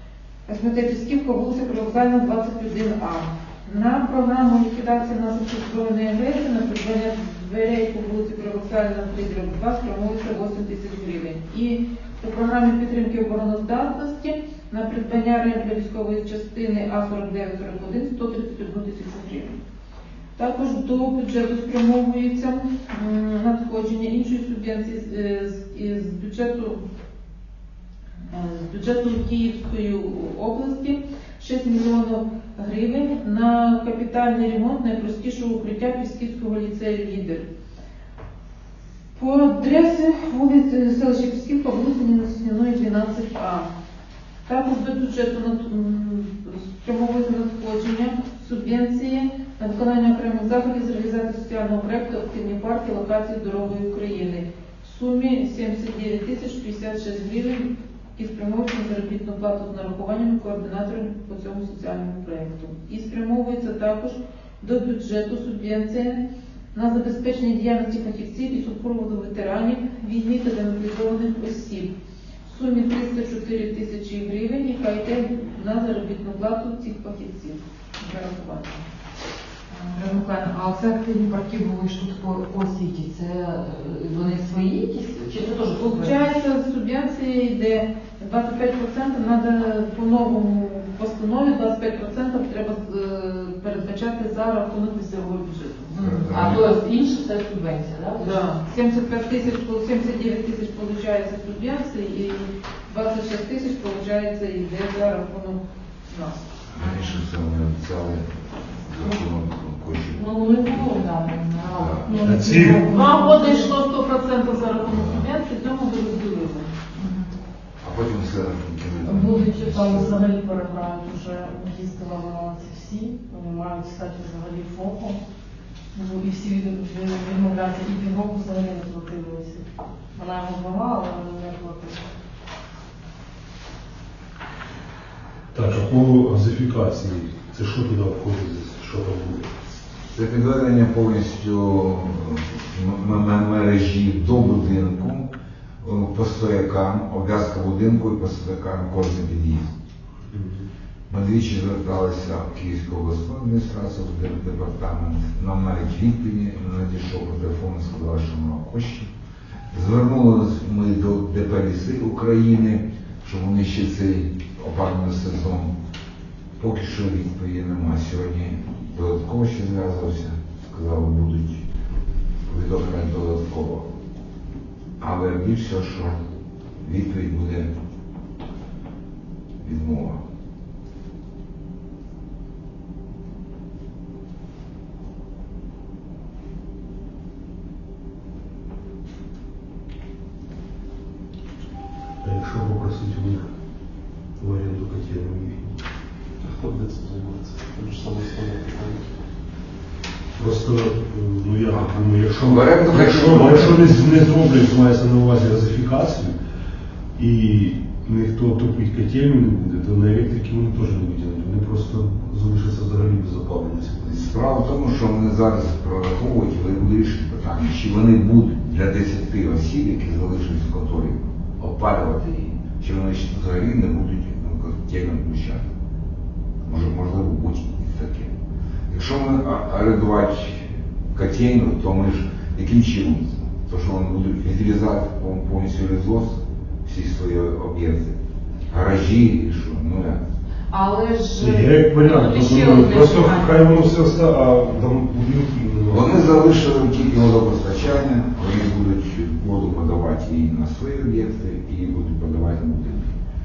СМТ вулиця Привокзальна, 21А. На програму ліквідації наслідків збройної агресії на придбання дверей вулиці Привокзальна 3 2 спрямовується 8 тисяч гривень. І по програмі підтримки обороноздатності на придбання рент для військової частини А4941 131 тисячу гривень. Також до бюджету спрямовується надходження іншої субвенції з, е, з- бюджету з бюджету Київської області 6 мільйонів гривень на капітальний ремонт найпростішого укриття Пісківського ліцею «Лідер». По адресі вулиці селища Пісківка, вулиці Ніносняної, 12А. Також до бюджету спрямовується надходження субвенції на виконання окремих заходів з реалізації соціального проєкту «Активні парки локації здорової України» в сумі 79 тисяч 56 гривень і спрямовується на заробітну плату з нарахуваннями координаторів по цьому соціальному проєкту. І спрямовується також до бюджету субвенція на забезпечення діяльності фахівців і супроводу ветеранів війни та демобілізованих осіб в сумі 304 тисячі гривень, яка йде на заробітну плату цих фахівців. Зарахувати. А це активні парки були ж тут по освіті. Це е, вони свої якісь? Чи це теж субвенція? Получається, субвенція йде 25% треба по новому постанові 25% треба е, передбачати за рахунок місцевого бюджету. А то інше це субвенція, так? Да. 75 тисяч, 79 тисяч получається субвенції і 26 тисяч получається йде за рахунок нас. Раніше це вони обіцяли законом Ну, не було. Ну, ці- Два роки йшло 100% за рахунок субвенції, цьому ми розділили. А потім все кинули. Будуть там взагалі переграють вже їздила вона ці всі, вони мають стати взагалі ФОПом. Ну, І всі від- від- відмовляються, і півроку взагалі не платили усі. Вона його брала, але вони не платили. Так, а по газифікації, це що туди входить, що там буде? Це підведення повністю мережі до будинку, е, по стоякам, обв'язка будинку і по стоякам кожен під'їзд. Ми двічі зверталися в Київську обласну адміністрацію, департамент. Нам навіть відповіді надійшов по телефону, сказали, що мало коштів. Звернулися ми до ДП «Ліси України, щоб вони ще цей опалювальний сезон. Поки що відповіді немає. Сьогодні додатково ще зв'язався, сказали, будуть повідомлення додатково. Але більше, що відповідь буде відмова. Якщо попросити у них в оренду котельну їхню? Хто буде цим займатися? Це ж саме основне питання. Просто, е, ну я так думаю, якщо, якщо, якщо не, не зроблять, мається на увазі газифікацію, і ніхто топить котельну не буде, то на електрики вони теж не виділять. Вони просто залишаться взагалі без опалення. Справа в тому, що вони зараз прораховують і вирішують питання, чи вони будуть для 10 осіб, які залишились в конторі, опалювати її, чи вони взагалі не будуть ну, котельну включати. Може, можливо, будь-які таке. Якщо ми орендувати котельну, то ми ж яким чином? То що вони будуть відрізати пов- повністю лісос, всі свої об'єкти, гаражі і що, ну як? Але ж Я як варіант, ще одне просто питання. хай воно все остане, а там будинки ну, Вони залишили тільки водопостачання, вони будуть воду подавати і на свої об'єкти, і будуть подавати на будинки.